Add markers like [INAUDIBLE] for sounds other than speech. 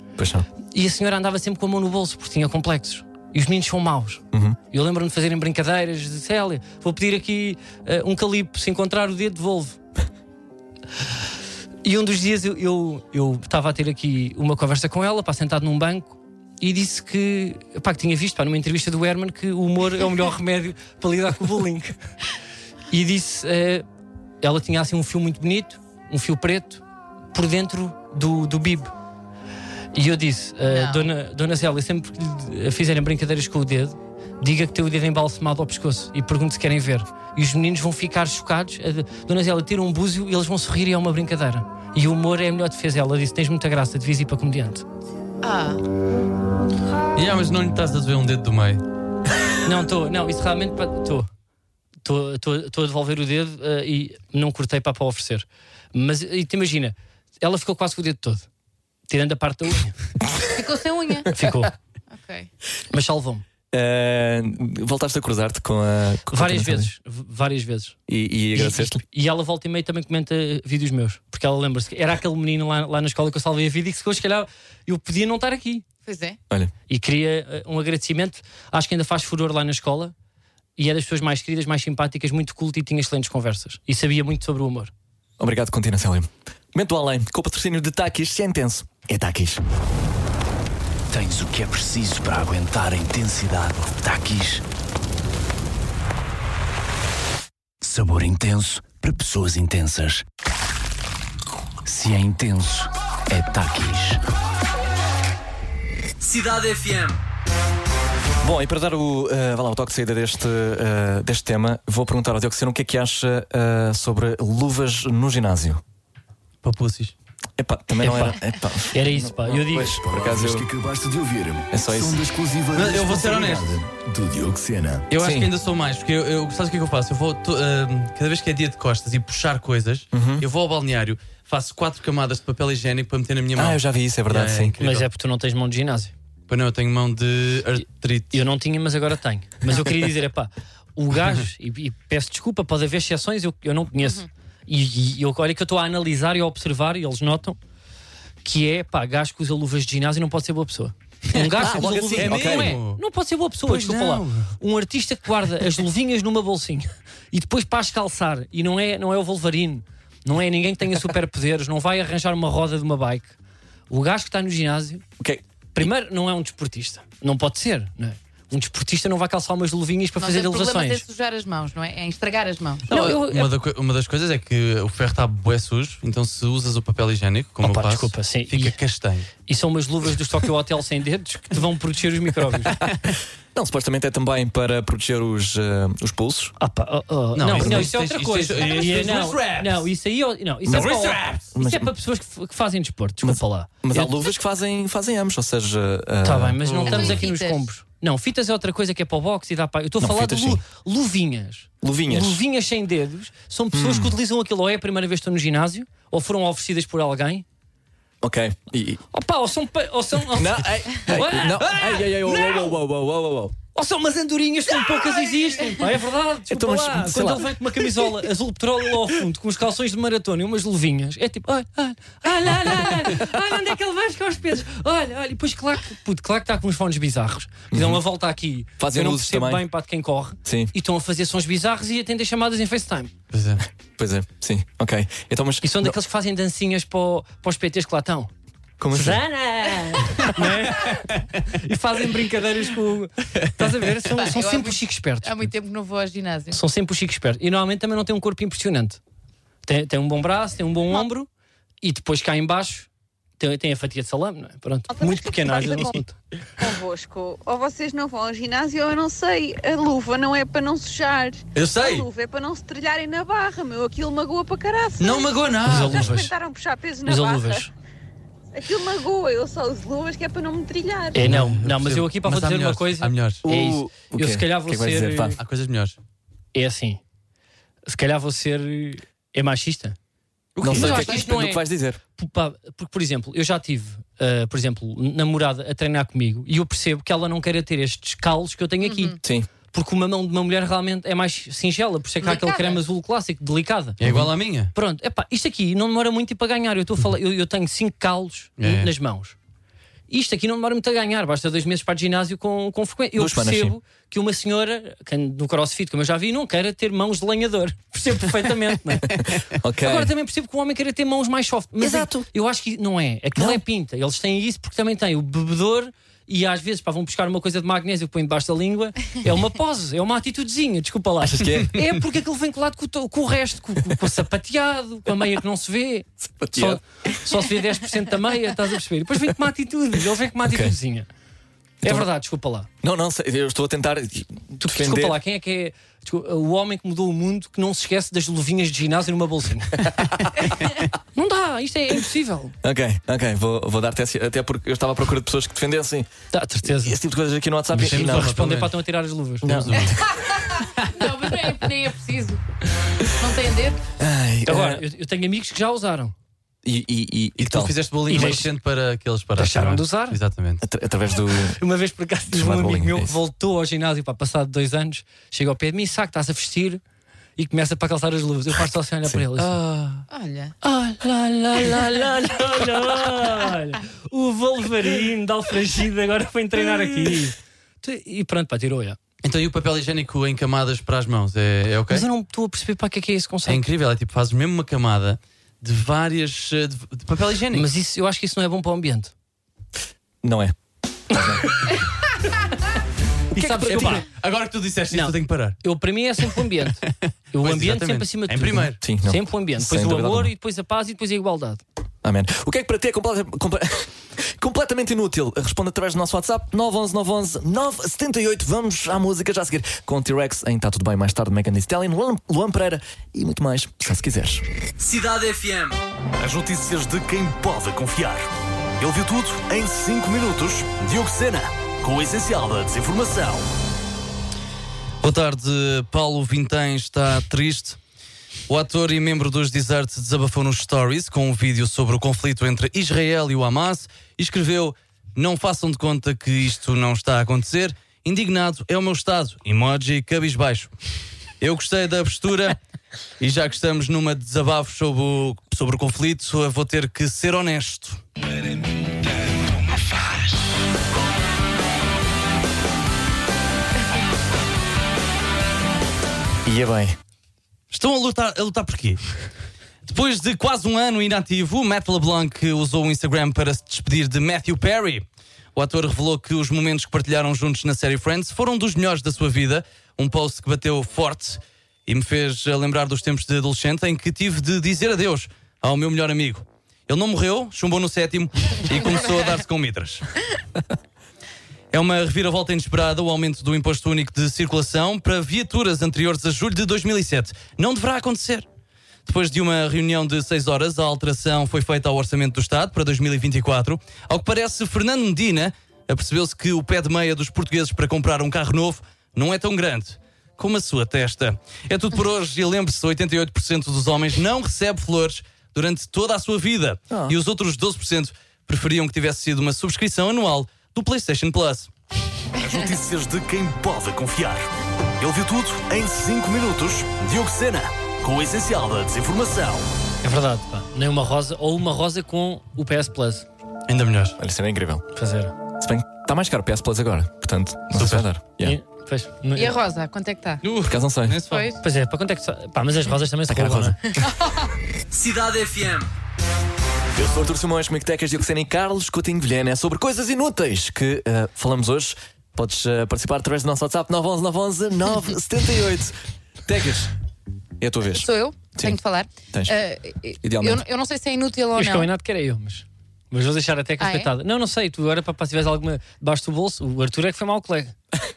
Paixão. E a senhora andava sempre com a mão no bolso porque tinha complexos. E os meninos são maus. Eu lembro-me de fazerem brincadeiras de Célia, vou pedir aqui eh, um calipo, se encontrar o dedo, devolvo. e um dos dias eu, eu, eu estava a ter aqui uma conversa com ela, pá, sentado num banco, e disse que, pá, que tinha visto pá, numa entrevista do Herman que o humor é o melhor remédio para lidar com o bullying. e disse, eh, ela tinha assim um fio muito bonito, um fio preto, por dentro do, do bib. E eu disse, "Ah, eh, Não. dona, dona Célia, sempre que lhe fizerem brincadeiras com o dedo, diga que tem o dedo embalsamado ao pescoço e pergunte se querem ver. E os meninos vão ficar chocados. A de- Dona Zélia tira um búzio e eles vão sorrir e é uma brincadeira. E o humor é a melhor defesa. Ela disse: Tens muita graça, devias ir para comediante. Ah, Yeah, ah, mas não lhe estás a ver um dedo do meio. Não, estou, não, isso realmente estou. Estou a devolver o dedo eh, e não cortei para para oferecer. Mas e te imagina, ela ficou quase com o dedo todo, tirando a parte da unha. [LAUGHS] ficou sem [LAUGHS] unha. Ficou, ok. mas salvou-me. Ah, voltaste a cruzar-te com a. com é a Várias Tânia vezes, v- várias vezes. Sandra? E, e agradeceste-lhe. E ela volta e meia também comenta vídeos meus, porque ela lembra-se que era aquele menino lá, lá na escola que eu salvei a vida e que se hoje, se calhar, eu podia não estar aqui. Pois é. Olha, E queria eh, um agradecimento. Acho que ainda faz furor lá na escola. E é das pessoas mais queridas, mais simpáticas, muito culta e tinha excelentes conversas. E sabia muito sobre o humor. obrigado, Contina Célia. Momento além, com o patrocínio de Takis, se é intenso, é Takis. Tens o que é preciso para aguentar a intensidade. Tá Takis. Sabor intenso para pessoas intensas. Se é intenso, é Takis. Cidade FM. Bom, e para dar o, ah, vá lá, o toque de saída deste, ah, deste tema, vou perguntar ao Dioxino o que é que acha ah, sobre luvas no ginásio. Papússis. Epá, também não Epá. era. Epá. Era isso, pá. Eu digo. Pois, por acaso eu. que acabaste de ouvir É só isso. da exclusiva Não, eu vou ser honesto. responsabilidade do Dioxena. Eu acho Sim. que ainda sou mais, porque eu, eu sabes o que é que eu faço? Eu vou to- ahm, cada vez que é dia de costas e puxar coisas, Uhum. eu vou ao balneário, faço quatro camadas de papel higiênico para meter na minha mão. Ah, eu já vi isso, é verdade, É, sim. incrível. Mas é porque tu não tens mão de ginásio. Pois não, eu tenho mão de artrite. Eu não tinha, mas agora tenho. Mas eu queria dizer, é pá, o gajo, e, e peço desculpa, pode haver exceções, eu, eu não conheço. E, e eu, olha que eu estou a analisar e a observar, e eles notam, que é, pá, gajo que usa luvas de ginásio não pode ser boa pessoa. Um gajo que usa logo luvas assim, de ok. não, é, não pode ser boa pessoa, Pois desculpa não. lá. Um artista que guarda as luvinhas numa bolsinha e depois para as calçar, e não é, não é o Wolverine, não é ninguém que tenha superpoderes, não vai arranjar uma roda de uma bike. O gajo que está no ginásio Ok. Primeiro, não é um desportista. Não pode ser, não é? Um desportista não vai calçar umas luvinhas para Nós fazer o problema é ilustrações. sujar as mãos, não é? É em estragar as mãos. Não, eu- uma, da co- uma das coisas é que o ferro está bué sujo, então se usas o papel higiênico, como Opa, eu faço, desculpa, sim. fica E- castanho. E são umas luvas do Tokyo Hotel sem dedos que te vão proteger os micróbios. Não, supostamente é também para proteger os, ah, os pulsos. Ah pá, oh, oh, Não, Não, isso- não, isso é isto- outra isto- coisa. isto- E- isto- não, isto- isto- Não, isso aí. oh, Não, isso é Mas- para, isso é para pessoas que, f- que fazem desporto. Desculpa lá. Mas há Eu- luvas que fazem, fazem ambos, ou seja. ah, Tá bem, mas não Então estamos e aqui nos Hum. fitas? combos. Não, fitas é outra coisa que é para o boxe e dá para. Eu estou a Não, falar de fitas, lu- sim. luvinhas. Luvinhas. Luvinhas sem dedos são pessoas que utilizam aquilo ou é a primeira vez que estão no ginásio ou foram oferecidas por alguém. Ok. E- Opa, ou são. pa- Ou são ou- Não, ei, ei, não, ei, ei, ei, oh, oh, oh, oh, oh, oh, oh. Ou são umas andorinhas que tão poucas existem. Pá, é verdade. desculpa Então, mas, lá. sei Quando lá. ele vem com uma [LAUGHS] camisola azul petróleo lá ao fundo, com os calções de maratona e umas luvinhas, é tipo, olha, olha, olha, olha, olha, olha onde é que ele vai buscar os pesos. Olha, olha, e depois claro que, puto, claro que está com uns fones bizarros. E dão uma volta aqui. Fazem eu não luzes percebo também. bem para de quem corre. Sim. E estão a fazer sons bizarros e atendem chamadas em FaceTime. Pois é. Pois é, sim, ok. Então, mas. E são daqueles que fazem dancinhas para, o- para os PTs que lá estão. Como assim? Susana! Não é? E fazem brincadeiras com. Estás a ver? São, Pá, são eu sempre há muito- os chicos espertos. Há muito tempo que não vou ao ginásio. são sempre os chicos espertos. E normalmente também não têm um corpo impressionante. Tem, tem um bom braço, tem um bom ombro e depois cá em baixo tem, tem a fatia de salame, não é? Pronto. Malta, Muito mas o que é que pequena às se vezes. passa não se com- nota. convosco. Ou vocês não vão ao ginásio, ou eu não sei. A luva não é para não sujar. Eu A luva é para não se trilharem na barra, meu. Aquilo magoa para caraças. Não magoa nada! Já luvas. experimentaram puxar peso é na Usa barra? luvas. Aquilo magoa. Eu só uso luvas que é para não me trilhar. É, não, não, mas percebo. eu aqui para vou Mas há dizer uma melhores, coisa. Há melhores. É O- isso. o Eu quê? se calhar O vou que é que vais ser. dizer? Vá. Há coisas melhores. É assim. Se calhar vou ser. É machista? Não sei Eu o que é acho que que isto depende não do que é- vais dizer. P- pá, Porque, por exemplo, eu já tive, ah, por exemplo, namorada a treinar comigo e eu percebo que ela não queira ter estes calos que eu tenho Uhum. aqui. Sim. Porque uma mão de uma mulher realmente é mais singela, por isso é que há aquele Delicada. creme azul clássico, delicada. É igual à minha. Pronto, epá, isto aqui não demora muito para ganhar. Eu, estou a falar, eu, eu tenho 5 calos É. nas mãos. Isto aqui não demora muito a ganhar, basta dois meses para o ginásio com, com frequência. Eu Duas semanas, percebo que uma senhora que ande no crossfit, como eu já vi, não queira ter mãos de lenhador. Percebo perfeitamente, não é? Ok. Agora também percebo que o homem queira ter mãos mais soft. Mas Exato. Eu, eu acho que não é. Aquilo é pinta. Eles têm isso porque também têm o bebedor e às vezes pá, vão buscar uma coisa de magnésio que põem debaixo da língua. É uma pose, é uma atitudezinha, desculpa lá. Achas que é? É porque aquilo vem colado com, o to- com o resto, com, com- com o sapateado, com a meia que não se vê. Só, Sapateado. só se vê 10% da meia, estás a perceber? E Depois vem com uma atitude, eles vêm com uma atitudezinha. É Então- verdade, desculpa lá. Não, não, sei, eu estou a tentar defender. Desculpa lá, quem é que é desculpa, o homem que mudou o mundo que não se esquece das luvinhas de ginásio numa bolsinha? [LAUGHS] não dá, isto é impossível. Ok, ok, vou, vou dar-te essa, até porque eu estava à procura de pessoas que defendessem Dá, certeza. esse tipo de coisas aqui no WhatsApp. Mas e temos não. a responder para estão a tirar as luvas. Temos uma. [LAUGHS] Não, mas não é- nem é preciso. Não tem dedo? [LAUGHS] Ai, Então, Agora, ah, eu, eu tenho amigos que já usaram. e, e, e, e E tu tal? fizeste E bolinho deixa- recente para aqueles para Deixaram de usar. Exatamente. Atra- Através do. Uma vez por acaso tive um Chamado amigo bullying, meu é que isso. voltou ao ginásio para passado dois anos, chega ao pé de mim, saco, estás a vestir e começa para calçar as luvas. Eu faço assim olhar para ele. Assim. Olha. Ah, lá, lá, lá, lá, lá, lá, olha. O Wolverine da Alfragida agora foi treinar [LAUGHS] aqui. Tu- E pronto, pá, tirou já. Então e o papel higiênico em camadas para as mãos? É, é ok? Mas eu não estou a perceber para que é que é esse É conceito. incrível, é tipo, fazes mesmo uma camada de várias. eh, de, de papel higiênico. Mas isso, eu acho que isso não é bom para o ambiente. Não é. E sabes que eu, pá, Agora que tu disseste Não. isso, eu tenho que parar. eu, para mim é sempre o [LAUGHS] ambiente. Eu, o Pois, ambiente exatamente. sempre acima de Em tudo. né? é? primeiro. Sim, não. Sempre o ambiente. Sem Depois o dúvida amor, alguma. e depois a paz, e depois a igualdade. Amém. O que é que para ti é completa- comple- [LAUGHS] completamente inútil? Responde através do nosso WhatsApp 911 911 978. Vamos à música já a seguir com T-Rex em Tá Tudo Bem Mais Tarde, Megan Thee Stallion, Luan, Luan Pereira e muito mais, se quiseres. Cidade FM. As notícias de quem pode confiar. Ele viu tudo em 5 minutos. Diogo Sena, com o essencial da desinformação. Boa tarde, Paulo Vintém está triste. O ator e membro dos Desert desabafou nos stories com um vídeo sobre o conflito entre Israel e o Hamas e escreveu: Não façam de conta que isto não está a acontecer. Indignado é o meu estado. Emoji cabisbaixo. Eu gostei da postura [LAUGHS] e já que estamos numa de desabafo sobre o, sobre o conflito, eu vou ter que ser honesto. Ia é bem. Estão a lutar, a lutar por quê? Depois de quase um ano inativo, Matt LeBlanc usou o Instagram para se despedir de Matthew Perry. O ator revelou que os momentos que partilharam juntos na série Friends foram dos melhores da sua vida. Um post que bateu forte e me fez eh, lembrar dos tempos de adolescente em que tive de dizer adeus ao meu melhor amigo. Ele não morreu, chumbou no sétimo e começou a dar-se com mitras. É uma reviravolta inesperada o aumento do imposto único de circulação para viaturas anteriores a julho de 2007. Não deverá acontecer. Depois de uma reunião de seis horas, a alteração foi feita ao Orçamento do Estado para 2024. Ao que parece, Fernando Medina apercebeu-se que o pé de meia dos portugueses para comprar um carro novo não é tão grande como a sua testa. É tudo por hoje e lembre-se: 88% dos homens não recebe flores durante toda a sua vida Ah. e os outros 12% preferiam que tivesse sido uma subscrição anual do PlayStation Plus. As notícias de quem pode confiar. Ele viu tudo em 5 minutos. Diogo Sena, com o essencial da desinformação. É verdade, pá. Nem uma rosa, ou uma rosa com o PS Plus. Ainda melhor. Olha, isso é incrível. Fazer. Se bem que está mais caro o PS Plus agora, portanto, não sei se vai dar. Yeah. E- pois, E a Rosa, quanto é que está? Por acaso não [LAUGHS] sei. Nem se fala. Pois. Pois é, para quanto é que. sa- Pá, mas as rosas também se cara, roubam, rosa. não é? Cidade FM. Eu sou Artur Simões, comigo Tecas, Diogo Sena e Carlos Coutinho de Vilhena. É sobre coisas inúteis que eh, falamos hoje. Podes eh, participar através do nosso WhatsApp 911 911 978. Tecas, é a tua vez. Sou eu? Tenho de falar? Tens. Eh, eu, Idealmente. eu não sei se é inútil ou Os não. combinado que era eu, mas. Mas vou deixar até que Ah, é? respeitada. Não, não sei, tu agora para, para se tivesse alguma debaixo do bolso, o Arthur é que foi mau colega.